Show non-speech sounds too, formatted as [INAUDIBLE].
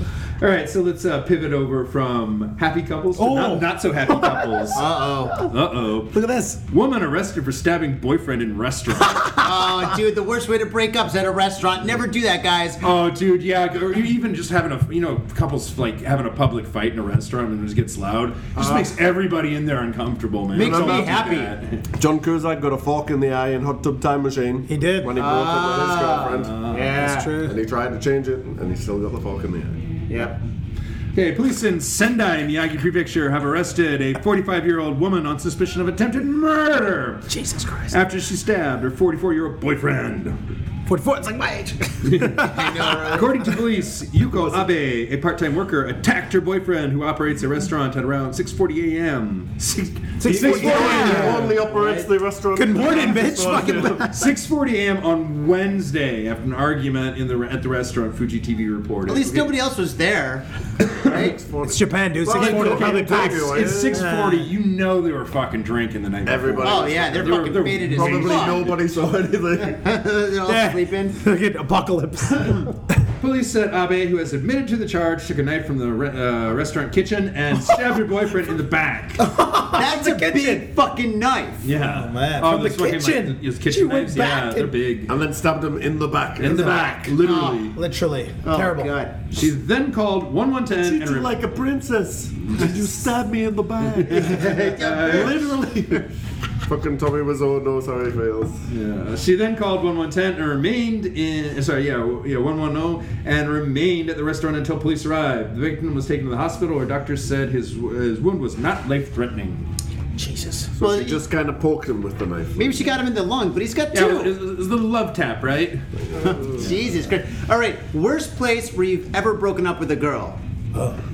All right, so let's uh, pivot over from happy couples to Oh. not, not so happy [LAUGHS] couples. uh Uh oh. oh. look at this. Woman arrested for stabbing boyfriend in [LAUGHS] restaurant. Oh, dude, the worst way to break up is at a restaurant. Never do that, guys. oh, dude, yeah. Or even just having a, you know, couples like having a public fight in a restaurant and it just gets loud. Just Uh-huh. makes everybody in there uncomfortable, man. Makes Don't me do happy. that. John Cusack got a fork in the eye in Hot Tub Time Machine. He did. When he broke Ah. up with his girlfriend. yeah. True. And he tried to change it, and he still got the fork in the eye. Yep. Okay, police in Sendai, Miyagi Prefecture, have arrested a 45 year old woman on suspicion of attempted murder Jesus Christ. after she stabbed her 44 year old boyfriend. 44, it's like my age. According to police, Yuko Abe, a part time worker, attacked her boyfriend who operates a restaurant at around 6.40 a.m. Six- 6:40 He only operates the restaurant. Good morning, bitch. Fucking 6:40 a.m. on Wednesday after an argument in the re- at the restaurant. Fuji TV reported. At least Okay. nobody else was there. Right? It's Japan, dude. Well, 640 it's- probably it's- packs. it's- It's 6:40. You know they were fucking drinking the night. before. Everybody. Oh yeah, they're, They're- fucking they're faded as Probably fuck. nobody saw anything. [LAUGHS] they're all Yeah. sleeping. [LAUGHS] Look at [LAUGHS] apocalypse. Police said Abe, who has admitted to the charge, took a knife from the re- uh, restaurant kitchen and stabbed her boyfriend in the back. That's a big fucking knife. Yeah, Oh, man, from those the fucking, kitchen. like, those She kitchen went knives. back Yeah, and- they're big. and then stabbed him in the back. In the back, literally. Literally. Oh, Terrible. God. She then called 111 and Treated re- like a princess. Did you stab me in the [LAUGHS] back? Literally. Fucking Tommy Wiseau knows how he feels. Yeah. She then called 110 and remained in. Sorry, yeah, yeah, 110 and remained at the restaurant until police arrived. The victim was taken to the hospital, where doctors said his his wound was not life threatening. Jesus. So Well, she just kind of poked him with the knife. Maybe she got him in the lung, but he's got Yeah, two. it was, it was the love tap, right? Jesus Christ. All right, worst place where you've ever broken up with a girl.